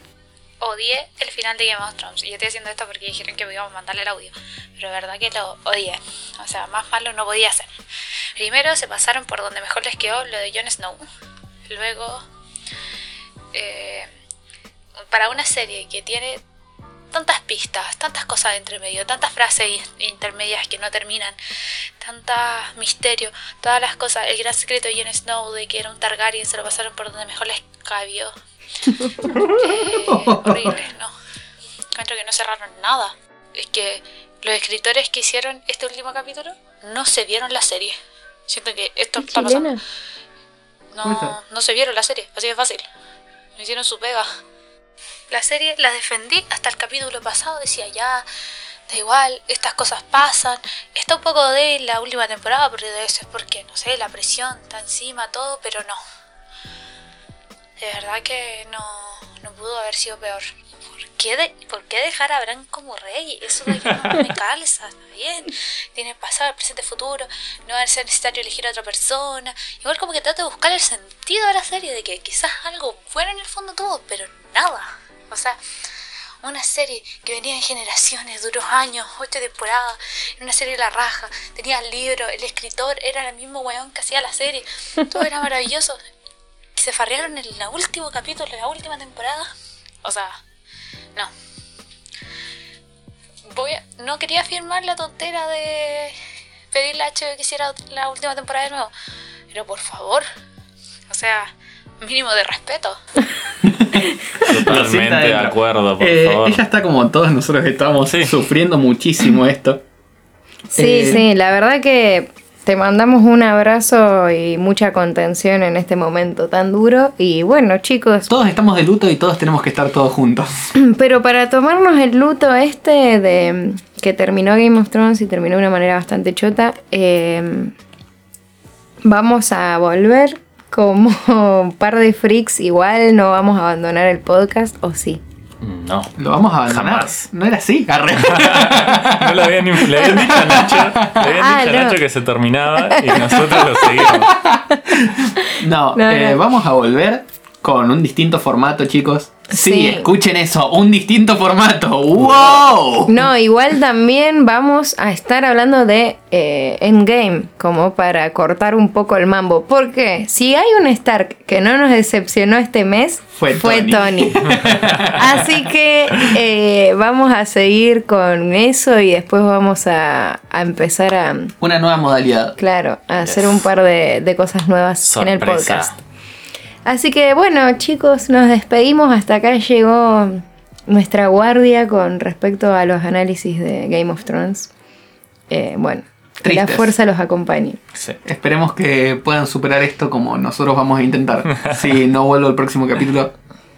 odié el final de Game of Thrones. Y yo estoy haciendo esto porque dijeron que me íbamos a mandarle el audio. Pero de verdad que lo odié. O sea, más malo no podía ser. Primero se pasaron por donde mejor les quedó lo de Jon Snow. Luego, eh, para una serie que tiene tantas pistas, tantas cosas de entre medio, tantas frases in- intermedias que no terminan, tantas misterio, todas las cosas, el gran secreto de Jon Snow de que era un Targaryen se lo pasaron por donde mejor les cabió. Eh, horrible, ¿no? Encuentro que no cerraron nada. Es que los escritores que hicieron este último capítulo no se vieron la serie. Siento que esto está pasando. No, no se vieron la serie, así de fácil. No hicieron su pega. La serie la defendí hasta el capítulo pasado, decía ya, da igual, estas cosas pasan. Está un poco débil la última temporada, pero de eso es porque, no sé, la presión está encima, todo, pero no. De verdad que no, no pudo haber sido peor. ¿Por qué, de- por qué dejar a Bran como rey? Eso de que no me calza, está bien. Tiene pasado, presente, futuro. No va a ser necesario elegir a otra persona. Igual como que trata de buscar el sentido de la serie, de que quizás algo bueno en el fondo tuvo, pero nada. O sea, una serie que venía en generaciones, duró años, ocho temporadas, era una serie de la raja, tenía libro, el escritor era el mismo weón que hacía la serie, todo era maravilloso. Y se farrearon en el último capítulo, en la última temporada. O sea, no. Voy a- no quería firmar la tontera de pedirle a HBO que hiciera la última temporada de nuevo, pero por favor, o sea, mínimo de respeto. Totalmente de adentro. acuerdo, por Eh, favor. ella está como todos nosotros estamos Sí. sufriendo muchísimo esto. Sí, Eh, sí, la verdad que te mandamos un abrazo y mucha contención en este momento tan duro. Y bueno, chicos, Todos estamos de luto y todos tenemos que estar todos juntos. pero para tomarnos el luto este de que terminó Game of Thrones y terminó de una manera bastante chota, eh, vamos a volver como un par de freaks. Igual no vamos a abandonar el podcast, ¿o sí? Mm, No. Lo vamos a abandonar. Jamás. No era así. Arre. No le habían, le habían dicho a Nacho, le habían Ah, dicho a no. Nacho que se terminaba y nosotros lo seguimos. No, No, eh, no. vamos a volver con un distinto formato, chicos. Sí, Sí. escuchen eso, un distinto formato. ¡Wow! No, igual también vamos a estar hablando de eh, Endgame, como para cortar un poco el mambo. Porque si hay un Stark que no nos decepcionó este mes, Fue Tony. Tony. Así que eh, vamos a seguir con eso y después vamos a, a empezar a, Una nueva modalidad. claro, a hacer Yes. un par de, de cosas nuevas en el Sorpresa. podcast. Así que bueno, chicos, nos despedimos. Hasta acá llegó nuestra guardia con respecto a los análisis de Game of Thrones. Eh, bueno, que la Tristes. fuerza los acompañe. Sí. Esperemos que puedan superar esto como nosotros vamos a intentar. Si no vuelvo al próximo capítulo,